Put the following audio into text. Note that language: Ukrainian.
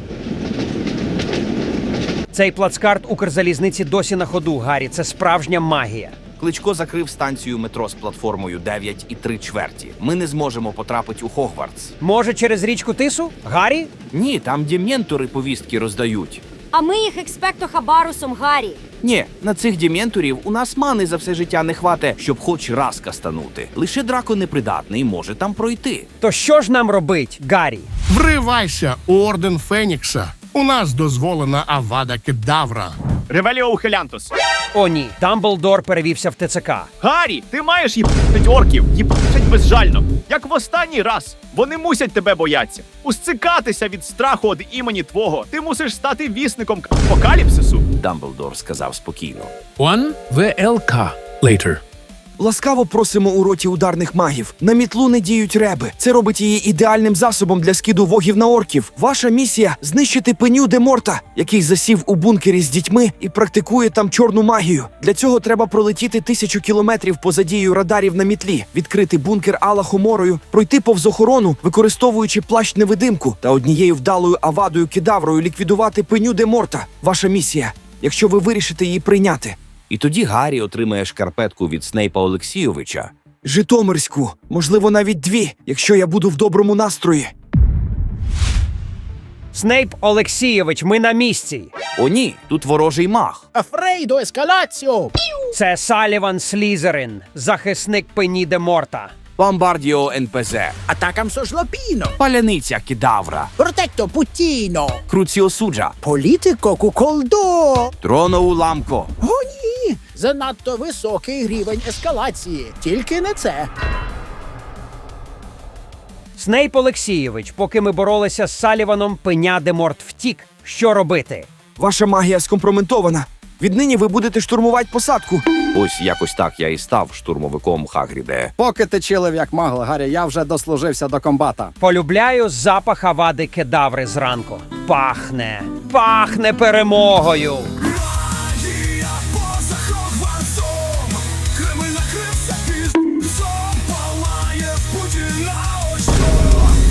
Цей плацкарт Укрзалізниці досі на ходу, Гаррі. Це справжня магія. Кличко закрив станцію метро з платформою 9 і 3 чверті. Ми не зможемо потрапити у Хогвартс. Може, через річку Тису? Гаррі? Ні, там дем'єнтори повістки роздають. А ми їх експекто хабарусом, Гаррі. Ні, на цих дем'єнторів у нас мани за все життя не хвате, щоб хоч раз кастанути. Лише драко непридатний може там пройти. То що ж нам робить, Гаррі? Вривайся у орден Фенікса. У нас дозволена авада кедавра. Ревеліо Ухилянтус. О, ні. Дамблдор перевівся в ТЦК. Гаррі, ти маєш їбать орків, їбать безжально. Як в останній раз. Вони мусять тебе бояться. Усцикатися від страху від імені твого. Ти мусиш стати вісником апокаліпсису. Дамблдор сказав спокійно. One VLK later. Ласкаво просимо у роті ударних магів. На мітлу не діють реби. Це робить її ідеальним засобом для скиду вогів на орків. Ваша місія знищити пеню де Морта, який засів у бункері з дітьми і практикує там чорну магію. Для цього треба пролетіти тисячу кілометрів поза дією радарів на мітлі, відкрити бункер Алахоморою, пройти повз охорону, використовуючи плащ невидимку та однією вдалою авадою кедаврою ліквідувати пеню де Морта. Ваша місія, якщо ви вирішите її прийняти. І тоді Гаррі отримає шкарпетку від Снейпа Олексійовича. Житомирську, можливо, навіть дві, якщо я буду в доброму настрої. Снейп Олексійович, ми на місці. О, ні, тут ворожий мах. Афрейдо ескалаціо! Це Саліван Слізерин, захисник пені де Морта. Бомбардіо НПЗ. Атакам сошлопіно, Паляниця кедавра. протекто путіно, Круціосуджа. політико куколдо. Троноуламко. О, ні! Занадто високий рівень ескалації. Тільки не це. Снейп Олексійович, поки ми боролися з Саліваном, пеня де Морт втік. Що робити? Ваша магія скомпрометована. Віднині ви будете штурмувати посадку. Ось якось так я і став штурмовиком Хагріде. Поки ти чилив як магл, Гаррі, я вже дослужився до комбата. Полюбляю запах авади кедаври зранку. Пахне, пахне перемогою.